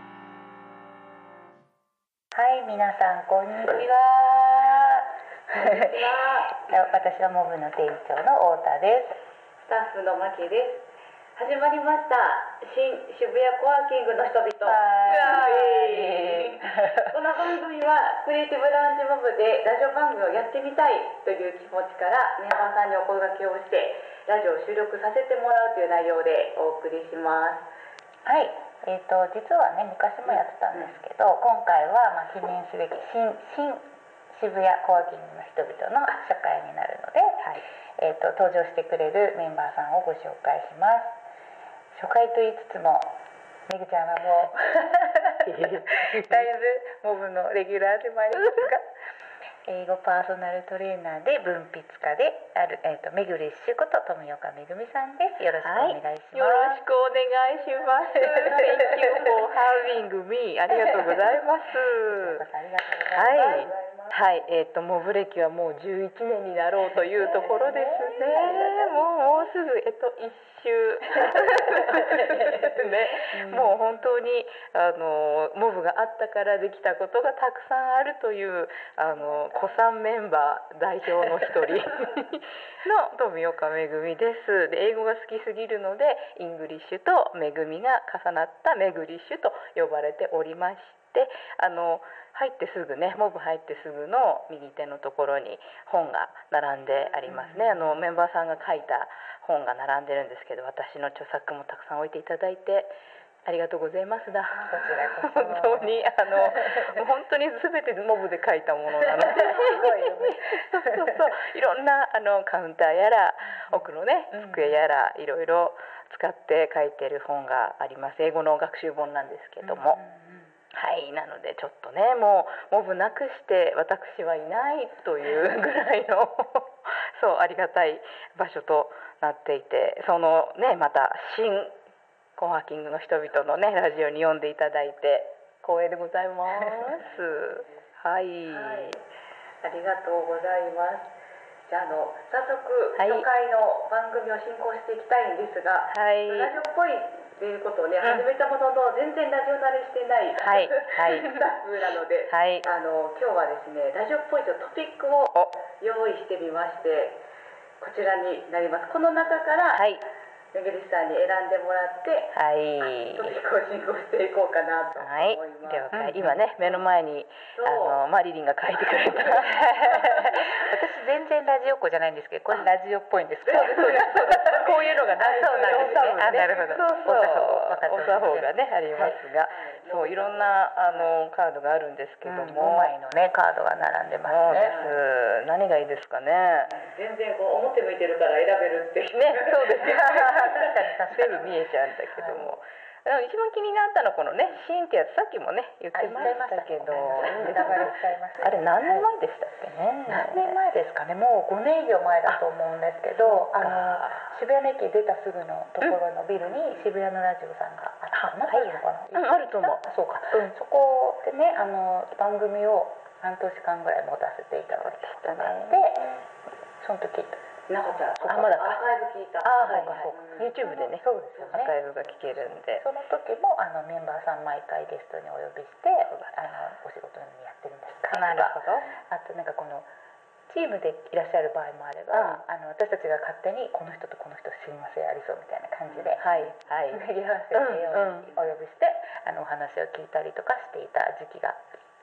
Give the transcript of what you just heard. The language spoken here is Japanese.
皆さんこんにちは 私はモブの店長の太田ですスタッフのまきです。始まりました。新渋谷コワーキングの人々。はいイエーイこの番組はクリエイティブランチモブでラジオ番組をやってみたいという気持ちからメンバーさんにお声掛けをしてラジオを収録させてもらうという内容でお送りします。はいえー、と実はね昔もやってたんですけど、今回はまあ記念すべき新新渋谷コワーキングの人々の社会になるので、いえー、と登場してくれるメンバーさんをご紹介します初回と言いつつもめぐちゃんはもう だいぶモブのレギュラーで参りますが 英語パーソナルトレーナーで文筆家である、えー、とめぐりっしゅこと富岡めぐみさんですよろしくお願いします、よろしくお願いします。Thank you for having me. ありがとうございます。こちらこそありがとうございます、はい。はい、えっ、と、モブ歴はもう11年になろうというところですね。もう、もうすぐ、えっと、一周。 ね、もう本当に、あの、モブがあったからできたことがたくさんあるという。あの、古参メンバー代表の一人の富岡めぐみです。で、英語が好きすぎるので、イングリッシュとめぐみが重なっためぐりッシュと呼ばれておりまして、あの。入ってすぐねモブ入ってすぐの右手のところに本が並んでありますね、あのメンバーさんが書いた本が並んでるんですけど私の著作もたくさん置いていただいてありがとうございますだこちらこそ本当にあの本当に全てモブで書いたものなのでごいよねそうそうそういろんなあのカウンターやら奥のねうん机やらいろいろ使って書いてる本があります英語の学習本なんですけども。はい、なのでちょっとねもうモブなくして私はいない というぐらいの そうありがたい場所となっていてそのねまた新コワーキングの人々のねラジオに呼んでいただいて光栄でございます。 ははい、い。ありがとうございます。じゃあ、あの早速、はい初回の番組を進行していきたいんですが、はいラジオっぽいっていうことをね、ん始めたものの全然ラジオ慣れしてない、はいはい スタッフなので、はいあの今日はですねラジオっぽいとトピックをお用意してみましてこちらになりますこの中から、はいめぐりさんに選んでもらってはいトピックを進行していこうかなと思はいいます、了うんう解ん今ね目の前にそうあのマリリンが書いてく れた私全然ラジオっ子じゃないんですけどこれラジオっぽいんですけど こういうのあがそうなんですねあなるほどそうそうおお作作法法ががねありますが、はいそういろんなあのカードがあるんですけど5も、枚のねカードが並んでまそうすでねす何がいいですかね全然こう表向いてるから選べるっていうねそうです確かに確かに全部見えちゃうんだけども、でも一番気になったのはこのねシーンってやつさっきもね言ってましたけどネタバレしちゃいましたあれ何年前でしたっけね、何年前ですかねもう5年以上前だと思うんですけどあかの渋谷の駅出たすぐのところのビルに渋谷のラジオさんがあったかな、はいあるのかなうんあると思うあそうか、そこでねあの番組を半年間ぐらい持たせていただいたことがあってその時なかったあまだかアーカイブ聞いたあーはそういかはいそうか YouTube でねそうですよアーねカイブが聞けるんでその時もあのメンバーさん毎回ゲストにお呼びしてあのお仕事にやってるんですかとかなるほどあとなんかこのチームでいらっしゃる場合もあれば、あの私たちが勝手にこの人とこの人親和性ありそうみたいな感じで、はいはい巡り合わせてうんうんお呼びして、あのお話を聞いたりとかしていた時期が